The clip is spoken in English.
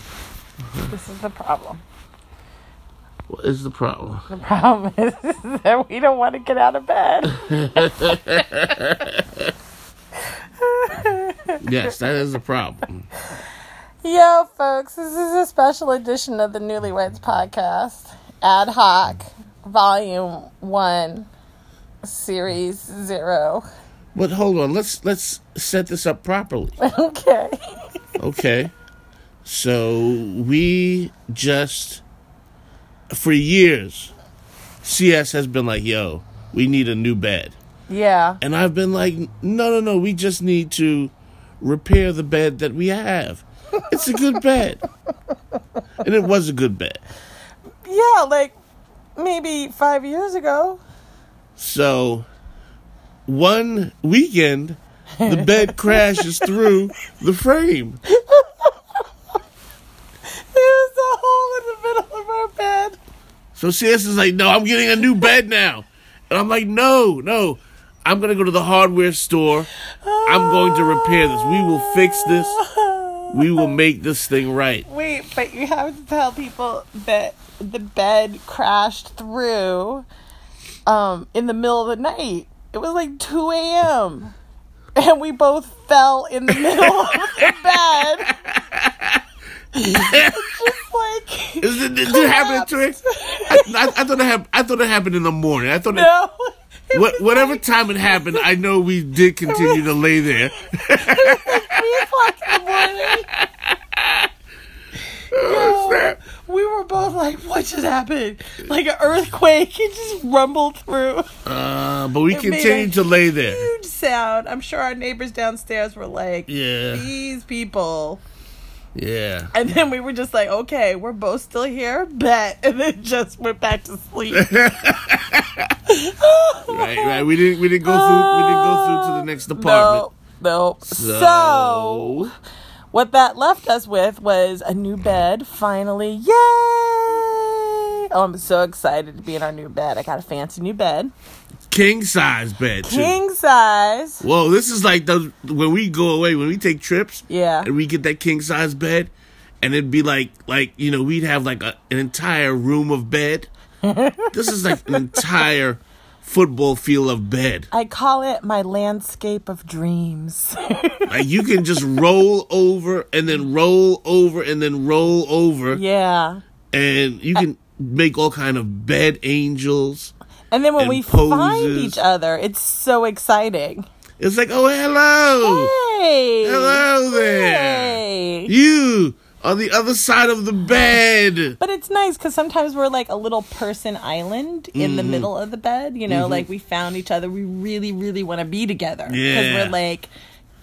This is the problem. What is the problem? The problem is that we don't want to get out of bed. Yes, that is the problem. Yo, folks, this is a special edition of the Newlyweds Podcast, Ad Hoc, Volume 1, Series 0. But hold on, let's let's set this up properly. Okay. Okay. So we just for years CS has been like, "Yo, we need a new bed." Yeah. And I've been like, "No, no, no, we just need to repair the bed that we have. It's a good bed." And it was a good bed. Yeah, like maybe five years ago. So one weekend the bed crashes through the frame. There was a hole in the middle of our bed. So CS is like, no, I'm getting a new bed now. And I'm like, no, no. I'm going to go to the hardware store. I'm going to repair this. We will fix this. We will make this thing right. Wait, but you have to tell people that the bed crashed through um, in the middle of the night. It was like 2 a.m. And we both fell in the middle of the bed. Just like, Is it, did it happen at 2 a.m.? I, I- I thought it hap- I thought it happened in the morning. I thought it, no. It what, whatever time it happened, I know we did continue to lay there. was 3 o'clock in the morning. Yo, we were both like, what just happened? Like an earthquake. It just rumbled through. Uh, but we made a continued to lay there. huge sound. I'm sure our neighbors downstairs were like, Yeah. these people. Yeah. And then we were just like, okay, we're both still here, bet. And then just went back to sleep. Right, right. We didn't we didn't go through we didn't go through to the next No, apartment. no. So. what that left us with was a new bed, finally. Yay! Oh, I'm so excited to be in our new bed. I got a fancy new bed. king size bed too. King size. Whoa, this is like the when we go away, when we take trips, Yeah. and we get that king size bed, and it'd be like like you know we'd have like a, an entire room of bed. this is like an entire football field of bed. I call it my landscape of dreams. Like you can just roll over and then roll over and then roll over, yeah. and you can make all kind of bed angels. And then when and we find poses. each other, it's so exciting. It's like oh hello, Hey! hello there. Hey! You on the other side of the bed. But it's nice because sometimes we're like a little person island in Mm-hmm. the middle of the bed. You know, like we found each other. We really, really want to be together because Yeah. we're like